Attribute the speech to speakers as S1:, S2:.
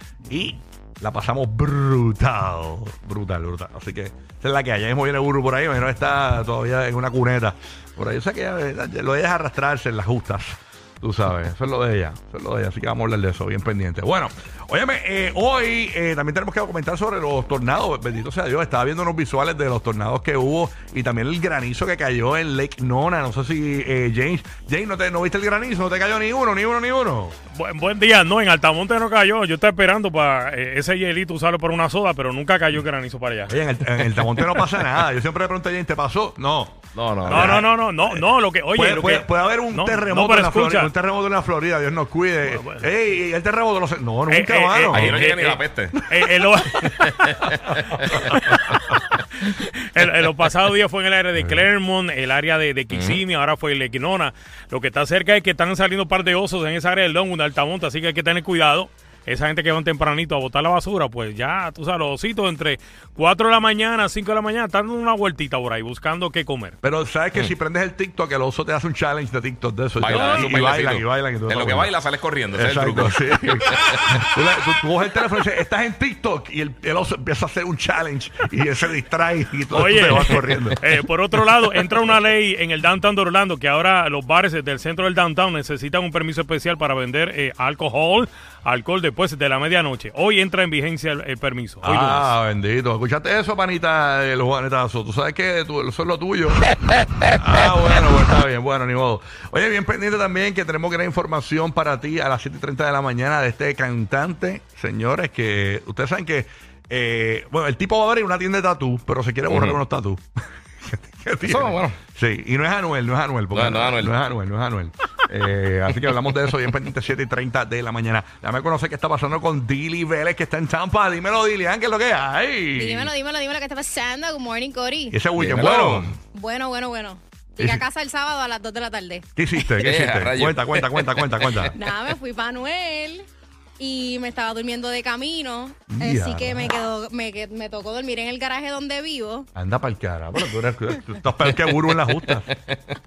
S1: y la pasamos brutal, brutal, brutal. Así que esa es la que hay. Ya mismo viene Guru por ahí, imagino está todavía en una cuneta. Por ahí, o sea que eh, lo deja arrastrarse en las justas. Tú sabes, eso es lo de ella. Eso es lo de ella. Así que vamos a hablar de eso, bien pendiente. Bueno, óyeme, eh, hoy eh, también tenemos que comentar sobre los tornados. Bendito sea Dios. Estaba viendo unos visuales de los tornados que hubo y también el granizo que cayó en Lake Nona. No sé si eh, James, James, ¿no, te, ¿no viste el granizo? ¿No te cayó ni uno, ni uno, ni uno?
S2: Buen, buen día, no, en Altamonte no cayó. Yo estaba esperando para eh, ese hielito usarlo para una soda, pero nunca cayó granizo para allá.
S1: Oye, en el, en el Tamonte no pasa nada. Yo siempre le pregunto a James, ¿te pasó? No.
S3: no, no,
S2: No, no, no, no, no, no, lo que, oye,
S1: puede,
S2: lo
S1: puede-
S2: que-
S1: puede haber un
S2: no,
S1: terremoto
S2: no, pero
S1: en la Florida.
S2: escucha,
S1: Un terremoto en la Florida, Dios nos cuide.
S2: Bueno, bueno.
S1: Ey, el terremoto no sé. No, nunca,
S2: Eh, eh,
S1: mano.
S3: Aquí no
S2: Eh,
S3: llega
S2: eh,
S3: ni
S2: eh,
S3: la peste.
S2: eh, eh, lo- en, en los pasados días fue en el área de Clermont, el área de, de Kissimmee, ahora fue el de Quinona. Lo que está cerca es que están saliendo un par de osos en esa área del Longwood, de Altamonte, así que hay que tener cuidado. Esa gente que van tempranito a botar la basura, pues ya, tú sabes, los ositos entre 4 de la mañana, 5 de la mañana, están dando una vueltita por ahí buscando qué comer.
S1: Pero sabes que si prendes el TikTok, el oso te hace un challenge de TikTok de eso.
S3: Baila,
S1: y,
S3: esos
S1: y bailan, y bailan. Y todo
S3: en lo que baila sales corriendo. ese es el
S1: Exacto,
S3: truco.
S1: sí. tú, tú- tú coges el teléfono y dices, estás en TikTok y el, el oso empieza a hacer un challenge y él se distrae y todo
S2: Oye,
S1: te vas corriendo.
S2: eh, por otro lado, entra una ley en el downtown de Orlando que ahora los bares del centro del downtown necesitan un permiso especial para vender eh, alcohol, alcohol después de la medianoche. Hoy entra en vigencia el, el permiso. Hoy
S1: Ah, bendito. ¿Escuchaste eso, panita, el Juanetazo? ¿Tú sabes que tú- eso es lo tuyo? ah, bueno, pues está bien, bueno, ni modo. Oye, bien pendiente también que tenemos gran información para ti a las 7 y 30 de la mañana de este cantante, señores, que ustedes saben que, eh, bueno, el tipo va a abrir una tienda de tatú, pero se quiere borrar
S3: Ujú.
S1: unos tatú.
S3: Eso, bueno.
S1: Sí, y no es Anuel, no es Anuel. porque
S3: No, no es Anuel.
S1: No es Anuel, no es Anuel. Eh, así que hablamos de eso bien pendiente, 7 y 30 de la mañana. Dame a conocer qué está pasando con Dili Vélez, que está en Tampa. Dímelo, Dilian, ¿qué es lo que hay?
S4: Dímelo, dímelo, dímelo, ¿qué está pasando? Good morning, Cory.
S1: Y ese weekend,
S3: Dímelo.
S1: bueno.
S4: Bueno, bueno, bueno. Llegué a casa el sábado a las 2 de la tarde.
S1: ¿Qué hiciste? ¿Qué hiciste? Cuenta, cuenta, cuenta, cuenta, cuenta.
S4: Nada, me fui para Noel y me estaba durmiendo de camino. Así que me quedó, me, me tocó dormir en el garaje donde vivo.
S1: Anda para el cara. Pero tú, eres, tú estás peor que Buru en la justa.